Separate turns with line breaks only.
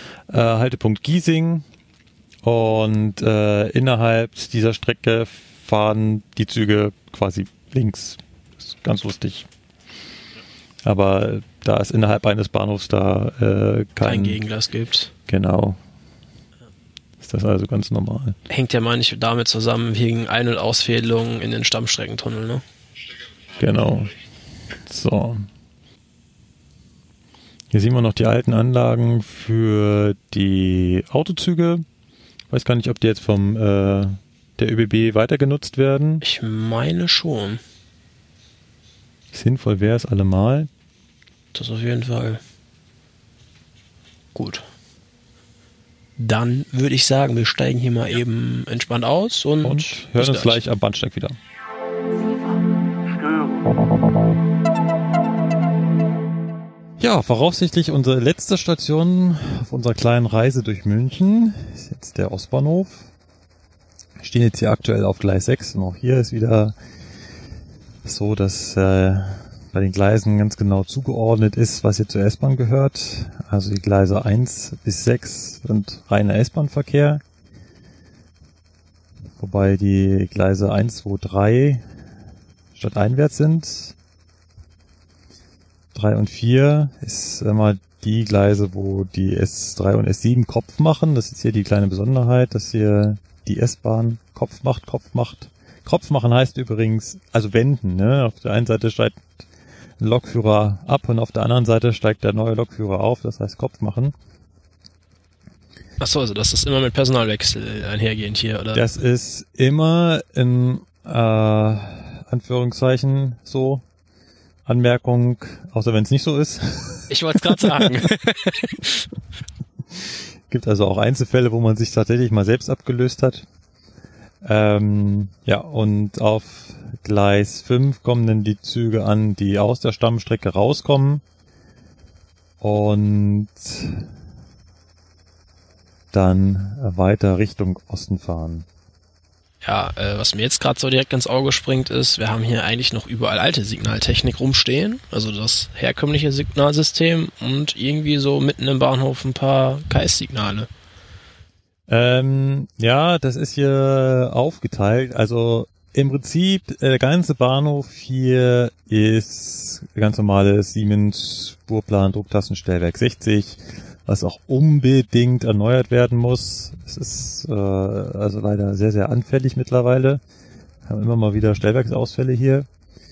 äh, Haltepunkt Giesing und äh, innerhalb dieser Strecke fahren die Züge quasi links. Das ist ganz lustig. Aber da es innerhalb eines Bahnhofs da äh, kein,
kein Gegenglas gibt.
genau ist das also ganz normal.
Hängt ja ich damit zusammen wegen Ein- und Ausfädelungen in den Stammstreckentunnel, ne?
Genau. So. Hier sehen wir noch die alten Anlagen für die Autozüge. Weiß gar nicht, ob die jetzt vom äh, der ÖBB weiter genutzt werden.
Ich meine schon.
Sinnvoll wäre es allemal.
Das auf jeden Fall. Gut. Dann würde ich sagen, wir steigen hier mal eben entspannt aus und,
Und hören uns gleich am Bahnsteig wieder. Ja, voraussichtlich unsere letzte Station auf unserer kleinen Reise durch München ist jetzt der Ostbahnhof. Wir stehen jetzt hier aktuell auf Gleis 6 und auch hier ist wieder so, dass äh, bei den Gleisen ganz genau zugeordnet ist, was hier zur S-Bahn gehört. Also die Gleise 1 bis 6 sind reiner S-Bahn-Verkehr. Wobei die Gleise 1, 2, 3 stadteinwärts sind. 3 und 4 ist immer die Gleise, wo die S3 und S7 Kopf machen. Das ist hier die kleine Besonderheit, dass hier die S-Bahn Kopf macht, Kopf macht. Kopf machen heißt übrigens, also wenden. Ne? Auf der einen Seite steigt ein Lokführer ab und auf der anderen Seite steigt der neue Lokführer auf. Das heißt Kopf machen.
Achso, also das ist immer mit Personalwechsel einhergehend hier, oder?
Das ist immer in äh, Anführungszeichen so. Anmerkung, außer wenn es nicht so ist.
Ich wollte es gerade sagen.
Gibt also auch Einzelfälle, wo man sich tatsächlich mal selbst abgelöst hat. Ähm, ja, und auf Gleis 5 kommen dann die Züge an, die aus der Stammstrecke rauskommen. Und dann weiter Richtung Osten fahren.
Ja, äh, was mir jetzt gerade so direkt ins Auge springt, ist, wir haben hier eigentlich noch überall alte Signaltechnik rumstehen, also das herkömmliche Signalsystem und irgendwie so mitten im Bahnhof ein paar KS-Signale.
Ähm, ja, das ist hier aufgeteilt. Also im Prinzip, äh, der ganze Bahnhof hier ist ganz normales Siemens Spurplan Drucktastenstellwerk 60, was auch unbedingt erneuert werden muss. Es ist äh, also leider sehr, sehr anfällig mittlerweile. Wir haben immer mal wieder Stellwerksausfälle hier.